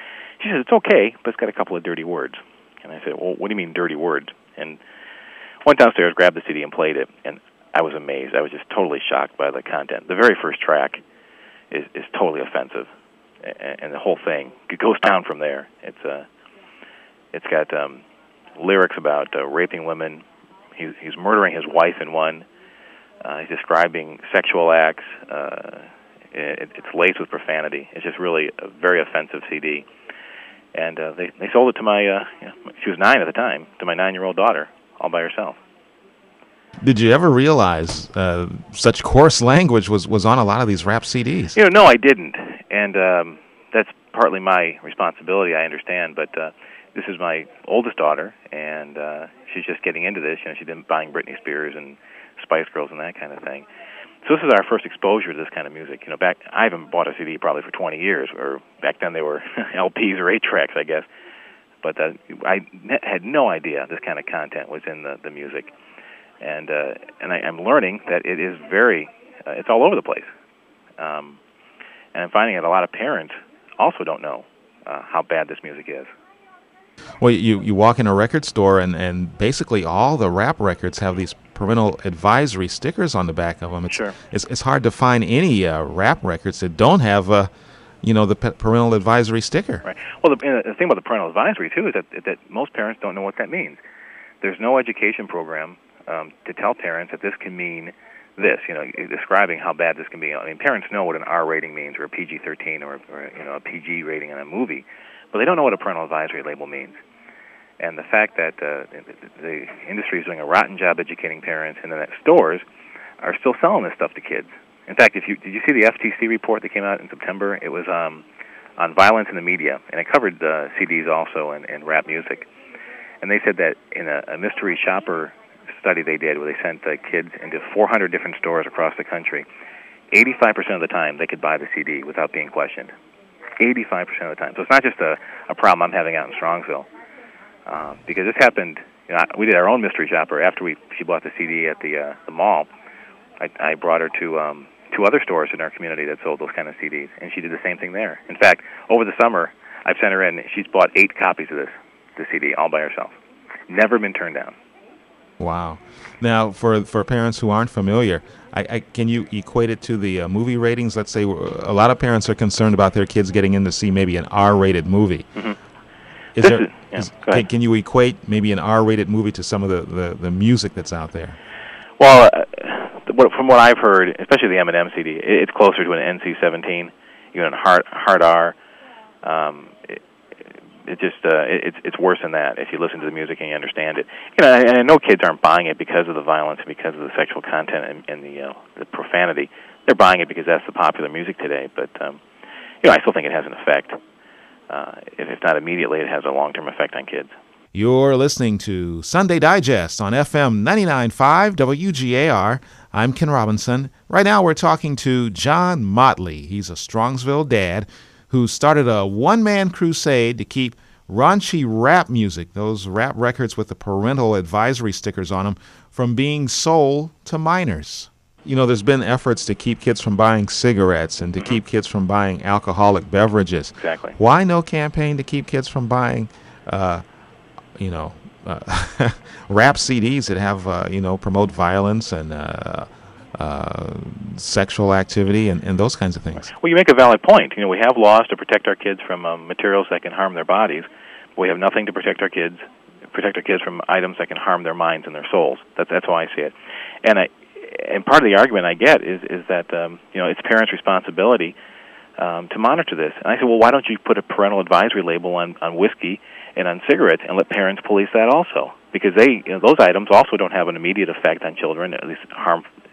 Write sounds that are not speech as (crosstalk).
She says it's okay, but it's got a couple of dirty words. And I said, well, what do you mean dirty words? And went downstairs, grabbed the CD, and played it. And I was amazed. I was just totally shocked by the content. The very first track is is totally offensive, and, and the whole thing goes down from there. It's uh, it's got um, lyrics about uh, raping women. He's he's murdering his wife in one. Uh, he's describing sexual acts. Uh, it, it's laced with profanity. It's just really a very offensive CD. And uh, they they sold it to my uh, she was nine at the time to my nine year old daughter all by herself. Did you ever realize uh, such coarse language was, was on a lot of these rap CDs? You know, no, I didn't, and um, that's partly my responsibility. I understand, but uh, this is my oldest daughter, and uh, she's just getting into this. You know, she's been buying Britney Spears and Spice Girls and that kind of thing. So this is our first exposure to this kind of music. You know, back I haven't bought a CD probably for 20 years, or back then they were (laughs) LPs or eight tracks, I guess. But uh, I had no idea this kind of content was in the the music and uh, and I, I'm learning that it is very, uh, it's all over the place, um, and I'm finding that a lot of parents also don't know uh, how bad this music is. Well, you you walk in a record store and and basically all the rap records have these parental advisory stickers on the back of them. It's, sure. It's it's hard to find any uh, rap records that don't have a. Uh, you know the parental advisory sticker. Right. Well, the, the thing about the parental advisory too is that that most parents don't know what that means. There's no education program um, to tell parents that this can mean this, you know, describing how bad this can be. I mean, parents know what an R rating means, or a PG-13, or, or you know, a PG rating in a movie, but they don't know what a parental advisory label means. and the fact that uh, the industry is doing a rotten job educating parents, and then that stores are still selling this stuff to kids. In fact, if you did you see the FTC report that came out in September? It was um, on violence in the media, and it covered uh, CDs also and, and rap music. And they said that in a, a mystery shopper study they did, where they sent the kids into 400 different stores across the country, 85% of the time they could buy the CD without being questioned. 85% of the time. So it's not just a, a problem I'm having out in Strongsville, uh, because this happened. You know, we did our own mystery shopper after we she bought the CD at the uh, the mall. I, I brought her to um, two other stores in our community that sold those kind of CDs, and she did the same thing there. In fact, over the summer, I've sent her in. She's bought eight copies of this the CD all by herself. Never been turned down. Wow. Now, for for parents who aren't familiar, I, I, can you equate it to the uh, movie ratings? Let's say a lot of parents are concerned about their kids getting in to see maybe an R-rated movie. Mm-hmm. Is This there, is- yeah, is- can, can you equate maybe an R-rated movie to some of the, the, the music that's out there? Well, uh, what- from what I've heard, especially the Eminem CD, it, it's closer to an NC-17, even a hard hard R. Um, it, just uh, it, it's it's worse than that if you listen to the music and you understand it. You know, and I know kids aren't buying it because of the violence and because of the sexual content and, and the uh, the profanity. They're buying it because that's the popular music today. But um, you know, I still think it has an effect. Uh, if, not immediately, it has a long-term effect on kids. You're listening to Sunday Digest on FM 99.5 WGAR. I'm Ken Robinson. Right now, we're talking to John Motley. He's a Strongsville dad who started a one man crusade to keep raunchy rap music, those rap records with the parental advisory stickers on them, from being sold to minors. You know, there's been efforts to keep kids from buying cigarettes and to keep kids from buying alcoholic beverages. Exactly. Why no campaign to keep kids from buying, uh, you know, uh, (laughs) rap CDs that have, uh, you know, promote violence and uh, sexual activity and, and those kinds of things? Well, you make a valid point. You know, we have laws to protect our kids from um, materials that can harm their bodies. We have nothing to protect our kids, protect our kids from items that can harm their minds and their souls. That's that's how I see it. And I, and part of the argument I get is is that um, you know it's parents' responsibility um, to monitor this. And I said, well, why don't you put a parental advisory label on on whiskey and on cigarettes and let parents police that also? Because they you know, those items also don't have an immediate effect on children, at least harm